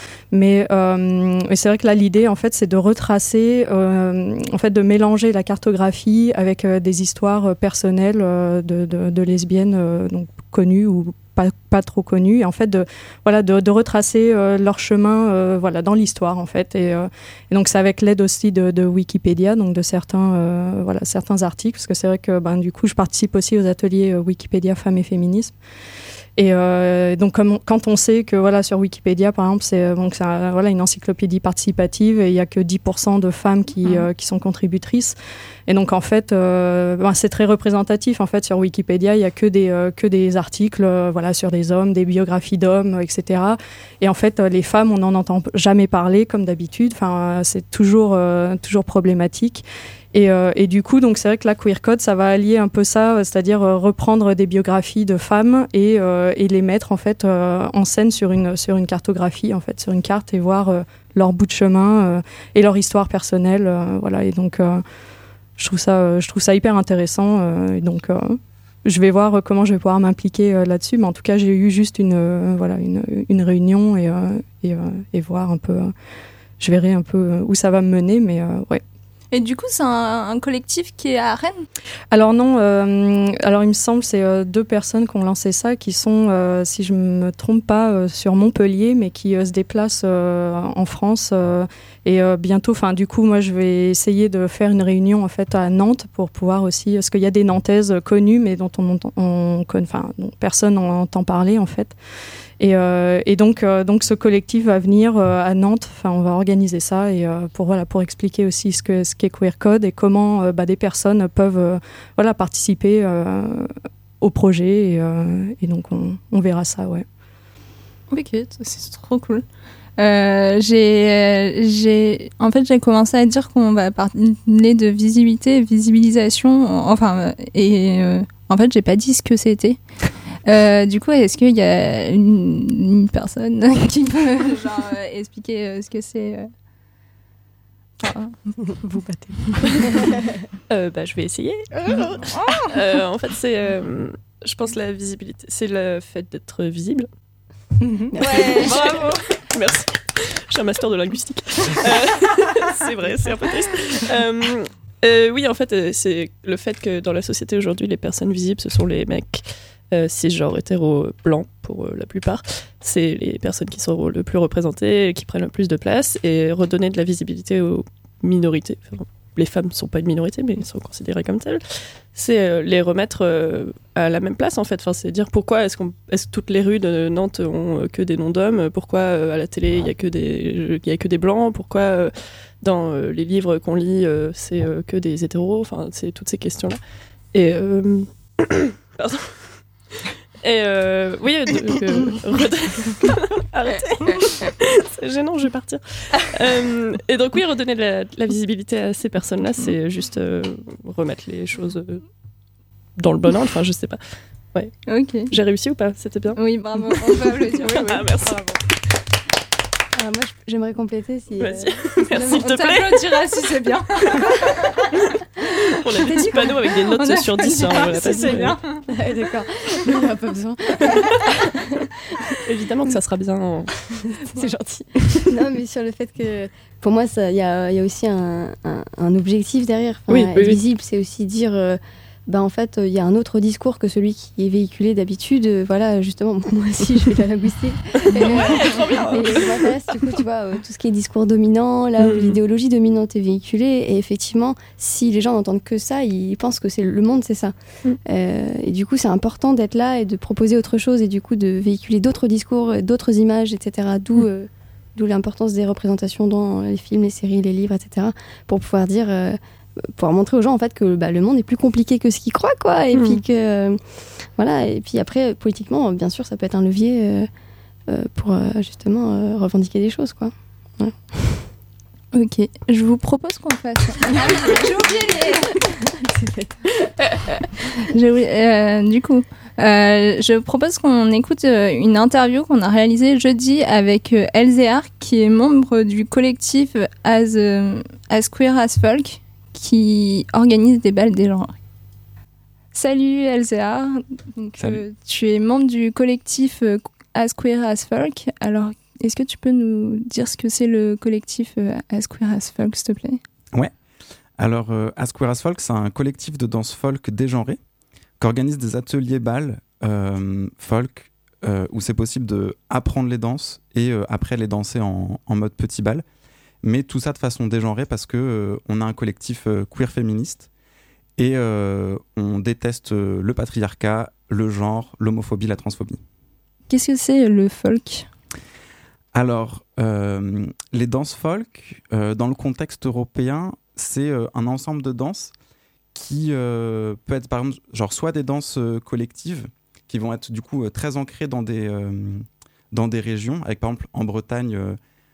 Mais euh, c'est vrai que là l'idée en fait c'est de retracer, euh, en fait de mélanger la cartographie avec euh, des histoires personnelles de, de, de lesbiennes donc connues ou pas, pas trop connues. Et en fait de voilà de, de retracer euh, leur chemin euh, voilà dans l'histoire en fait. Et, euh, et donc c'est avec l'aide aussi de, de Wikipédia donc de certains voilà certains articles parce que c'est vrai que ben du coup je participe aussi aux ateliers Wikipédia femmes et féminisme et euh, donc, comme on- quand on sait que voilà, sur Wikipédia, par exemple, c'est donc c'est un- voilà, une encyclopédie participative et il n'y a que 10% de femmes qui, Mhm. euh, qui sont contributrices. Et donc, en fait, euh, ben, c'est très représentatif. En fait, sur Wikipédia, il n'y a que des, euh, que des articles euh, voilà, sur des hommes, des biographies d'hommes, euh, etc. Et en fait, euh, les femmes, on n'en entend jamais parler, comme d'habitude. Enfin, euh, c'est toujours, euh, toujours problématique. Et, euh, et du coup, donc c'est vrai que la Queer Code, ça va allier un peu ça, euh, c'est-à-dire euh, reprendre des biographies de femmes et, les mettre en fait en scène sur une sur une cartographie, en fait, sur une carte et voir leur bout de chemin et leur histoire personnelle, voilà. Et donc, je trouve ça, je trouve ça hyper intéressant. donc, je vais voir comment je vais pouvoir m'impliquer là-dessus. Mais en tout cas, j'ai eu juste une voilà une, une réunion et et, et voir un peu. je verrai un peu où ça va me mener, mais ouais. Et du coup, c'est un, collectif qui est à Rennes. Alors non, euh, alors il me semble c'est euh, deux personnes qui ont lancé ça, qui sont, euh, si je me trompe pas, euh, sur Montpellier, mais qui euh, se déplacent en France et bientôt. Enfin, du coup, moi, je vais essayer de faire une réunion en fait à Nantes pour pouvoir aussi, parce qu'il y a des Nantaises connues, mais dont on, on, enfin, dont personne n'en entend parler en fait. Et, euh, et donc, euh, donc ce collectif va venir euh, à Nantes. Enfin, on va organiser ça et pour voilà pour expliquer aussi ce que ce qu'est Queer Code et comment bah, des personnes peuvent voilà participer au projet. Et, donc on, on verra ça, ouais. Ok, c'est trop cool. Euh, j'ai, en fait, j'ai commencé à dire qu'on va parler de visibilité, visibilisation, enfin, et en fait, j'ai pas dit ce que c'était. Euh, du coup, est-ce qu'il y a une, une personne qui peut genre, euh, expliquer euh, ce que c'est euh, Vous battez. Euh, bah, je vais essayer. Euh, en fait, c'est, euh, je pense, la visibilité. C'est le fait d'être visible. Ouais. Bravo. Merci. J'ai un master de linguistique. Euh, c'est vrai, c'est un peu triste. Euh, euh, oui, en fait, euh, c'est le fait que dans la société aujourd'hui, les personnes visibles, ce sont les mecs euh, cisgenres hétéros blancs pour euh, la plupart. C'est les personnes qui sont le plus représentées, qui prennent le plus de place et redonner de la visibilité aux minorités. Les femmes ne sont pas une minorité, mais sont considérées comme telles. C'est euh, les remettre euh, à la même place, en fait. Enfin, c'est dire pourquoi est-ce, que toutes les rues de Nantes ont euh, que des noms d'hommes? Pourquoi euh, à la télé, il n'y a, que des- a que des blancs? Pourquoi euh, dans euh, les livres qu'on lit, euh, c'est euh, que des hétéros? Enfin, c'est toutes ces questions-là. Et... euh, Pardon. Et euh, oui, euh, donc, euh, redonner- Arrêtez. c'est gênant, je vais partir. Euh, et donc oui, redonner de la, de la visibilité à ces personnes-là, c'est juste euh, remettre les choses dans le bon ordre. Enfin, je sais pas. Ouais. Ok. J'ai réussi ou pas? C'était bien? Oui, bravo. On peut applaudir. Oui, oui. Ah, merci. Alors moi, j'aimerais compléter si. euh, Vas-y. si Merci, s'il te On plaît. t'applaudira si c'est bien. On a des petits panneaux avec des notes On sur pas 10. dit, hein, on pas si, c'est bien. Ouais, D'accord, on n'a pas besoin. Évidemment que ça sera bien. C'est gentil. non, mais sur le fait que, pour moi, il y a, y a aussi un, un- un objectif derrière. Enfin, oui. visible, c'est aussi dire, euh, bah, en fait, il y a un autre discours que celui qui est véhiculé d'habitude. Euh, Voilà, justement, moi aussi, je fais de la linguistique. Et, euh, et m'intéresse, du coup, tu vois, euh, tout ce qui est discours dominant, là où Mm. l'idéologie dominante est véhiculée. Et effectivement, si les gens n'entendent que ça, ils pensent que c'est le monde, c'est ça. Mm. Euh, et du coup, c'est important d'être là et de proposer autre chose et du coup de véhiculer d'autres discours, d'autres images, etc. D'où euh, d'où l'importance des représentations dans les films, les séries, les livres, etc. Pour pouvoir dire, euh, pouvoir montrer aux gens en fait que bah, le monde est plus compliqué que ce qu'ils croient, quoi. Et Mm. puis que euh, voilà. Et puis après, politiquement, bien sûr, ça peut être un levier euh, euh, pour euh, justement euh, revendiquer des choses, quoi. Ok, je vous propose qu'on fasse. Ah j'ai oublié les. J'ai oublié- euh, du coup, euh, je propose qu'on écoute euh, une interview qu'on a réalisée jeudi avec euh, Elzéar, qui est membre du collectif As, euh, As Queer As Folk, qui organise des balles des genres. Salut Salut. euh, tu es membre du collectif euh, As Queer As Folk. Alors, est-ce que tu peux nous dire ce que c'est le collectif euh, As Queer As Folk, s'il te plaît? Ouais. Alors, euh, As Queer As Folk, c'est un collectif de danse folk dégenré qui organise des ateliers balles folk où c'est possible de apprendre les danses et après les danser en, en mode petit bal. Mais tout ça de façon dégenrée parce que euh, on a un collectif euh, queer féministe et euh, on déteste le patriarcat, le genre, l'homophobie, la transphobie. Qu'est-ce que c'est le folk? Alors, euh, les danses folk, euh, dans le contexte européen, c'est euh, un ensemble de danses qui peut être par exemple genre soit des danses collectives qui vont être du coup très ancrées dans des dans des régions avec par exemple en Bretagne